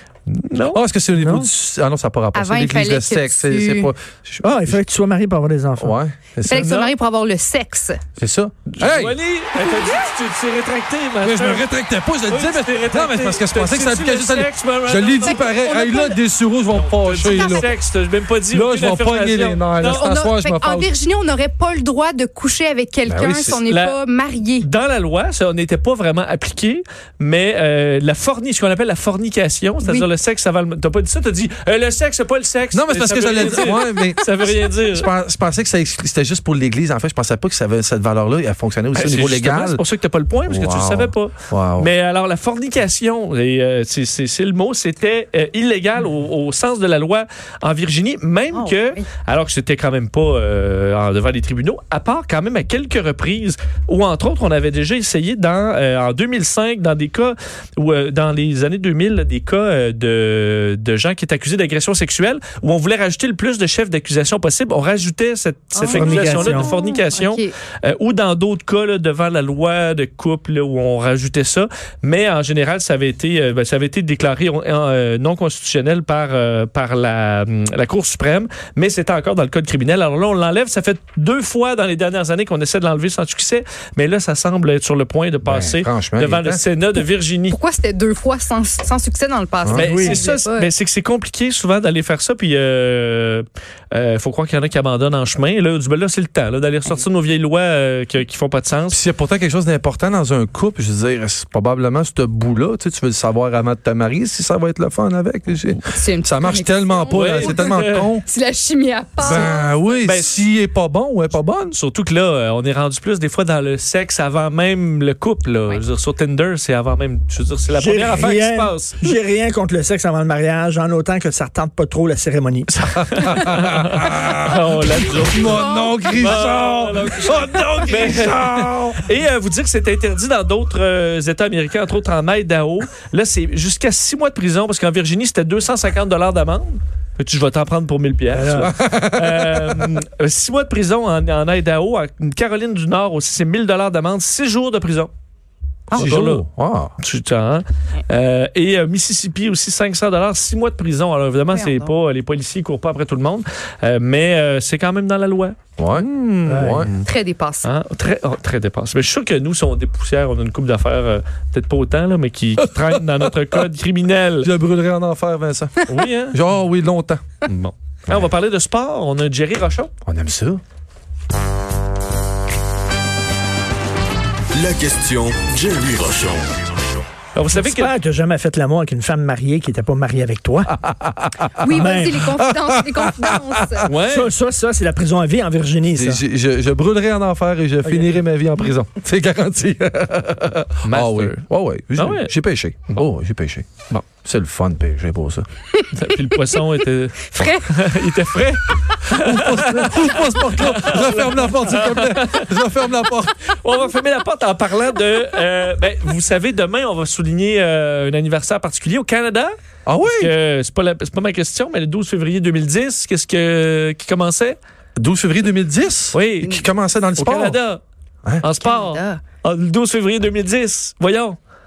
Non. Ah, est-ce que c'est au niveau Non. du. Ah non, ça n'a pas rapport. Avant, C'est il l'église fallait de que sexe. tu- C'est c'est pas. Ah, il fallait que tu sois marié pour avoir des enfants. Ouais. C'est Il ça. fallait que tu non. sois marié pour avoir le sexe. C'est ça. Hey! Joanie, elle t'a dit que tu tu t'es rétracté, ma Mais je me sœur. rétractais pas, je le Oui, disais, tu mais. t'es Non, mais rétracté. c'est parce que je pensais que ça T'as dit appliquait le juste à sexe, mais Je l'ai non, dit non. On pareil. a Hey, pas là, le- des sureaux vont me fâcher, Le là. sexe, je même pas dit. Là, aucune je vais affirmation. pogner les nerfs, là. Non, Ce On a- soir, je fait me en fâche. Virginie, on n'aurait pas le droit de coucher avec quelqu'un oui, si c'est- on n'est Ben la- pas marié. Dans la loi, ça on n'était pas vraiment appliqué, mais euh, la forni, ce qu'on appelle la fornication, c'est-à-dire le sexe avant le. T'as pas dit ça, t'as dit euh, le sexe, c'est pas le sexe. Non, mais c'est parce Ça que veut j'allais rien dire. Ouais, mais. Ça veut rien dire. Je, pens- je pensais que ça exclu- c'était juste pour l'Église. En fait, je pensais pas que ça avait- cette valeur-là elle fonctionnait aussi Ben, au c'est niveau justement, légal. C'est pour ça que t'as pas le point, parce que tu le Wow. savais pas. Wow. Mais alors, la fornication, et, euh, c'est c'est- c'est le mot, c'était euh, illégal au, au sens de la loi en Virginie, même Oh, que, oui. alors que c'était quand même pas euh, en- devant les tribunaux, à part quand même à quelques reprises, où entre autres, on avait déjà essayé dans, euh, en 2005, dans des cas, où, euh, dans les années 2000, là, des cas euh, de, de gens qui étaient accusés d'agression sexuelle, où on voulait rajouter le plus de chefs d'accusation possible. On rajoutait cette, cette Oh. accusation-là de Fornication. fornication. Ah. Ok. Euh, ou dans d'autres cas là, devant la loi de couple là, où on rajoutait ça. Mais en général, ça avait été, euh, ben, ça avait été déclaré on- en, euh, non constitutionnel par, euh, par la, hum, la Cour suprême, mais c'était encore dans le code criminel. Alors là, on l'enlève. Ça fait deux fois dans les dernières années qu'on essaie de l'enlever sans succès, mais là, ça semble être sur le point de passer Ben, franchement, devant il est le temps. Sénat de Virginie. Pourquoi c'était deux fois sans, sans succès dans le Ah, passé? Ben, Oui. c'est ça, c'est- ben, c'est que c'est compliqué souvent d'aller faire ça, puis euh, euh, faut croire qu'il y en a qui abandonnent en chemin. Et là, du- ben là c'est le temps là, d'aller ressortir nos vieilles lois euh, qui, qui font pas de sens. Puis s'il y a pourtant quelque chose d'important dans un couple, je veux dire, c'est probablement ce bout-là, tu sais, tu veux le savoir avant de te marier, si ça va être le fun avec. J'ai- C'est une Ça petite marche connexion. tellement pas, là, Ouais. c'est tellement con. Si la chimie à part. Ben oui, Ben, s'il est pas bon ou elle est pas bonne. Surtout que là, euh, on est rendu plus des fois dans le sexe avant même le couple. Là. Je veux dire, sur Tinder, c'est avant même. Je veux dire, c'est la J'ai première affaire qui rien- se passe. J'ai rien contre le sexe avant le mariage, en autant que ça retente pas trop la cérémonie. Oh, la joke. Mon nom, Ah, Grison! Bon, Oh, Mais- Ben, Et euh, vous dire que c'est interdit dans d'autres euh, États américains, entre autres en Idaho. Là, c'est jusqu'à six mois de prison parce qu'en Virginie, c'était 250 d'amende. Fais-tu, Je vais t'en prendre pour 1000 Ah, pièces. Euh, six mois de prison en, en Idaho, en Caroline du Nord aussi, c'est 1000 dollars d'amende, six jours de prison. Six jours-là. Ah. Tu t'en, hein? Euh, et euh, Mississippi aussi 500 dollars, 6 mois de prison. Alors évidemment, c'est Voyons pas les policiers courent pas après tout le monde, euh, mais euh, c'est quand même dans la loi. Ouais. ouais. Très dépassé. hein. Très oh, très dépassé. Mais je suis sûr que nous si on dépoussière, on a une coupe d'affaires euh, peut-être pas autant là, mais qui, qui traîne dans notre code criminel. Je le brûlerai en enfer, Vincent. Oui hein. Genre, oui, longtemps. Bon. Hein, on va parler de sport. On a Jerry Rochon. On aime ça. La question Jerry Rochon. Alors, Ah, vous savez que Ah, J'espère que t'as jamais fait l'amour avec une femme mariée qui n'était pas mariée avec toi. Oui, ben. vas-y, les confidences, les confidences. ouais. Ça, ça, ça, c'est la prison à vie en Virginie, ça. Je, je- je brûlerai en enfer et je finirai ma vie en prison. C'est garanti. Master. Ah oui. Ah oui. J'ai Ah ouais. j'ai pêché. Oh, j'ai pêché. Bon. C'est le fun de pêcher pour ça. Puis le poisson était Frais. il était frais. Ouvre pas ce porte-là. Ah Referme la porte, s'il te plaît. Referme la porte. On va fermer la porte en parlant de. euh, ben, vous savez, demain, on va souligner euh, un anniversaire particulier au Canada. Ah oui. que c'est pas, la- c'est pas ma question, mais le 12 février 2010, qu'est-ce que, qui commençait? 12 février 2010. Oui, Qui commençait dans le au sport. Canada. Hein? En sport. Canada. En- Le 12 février 2010. Voyons.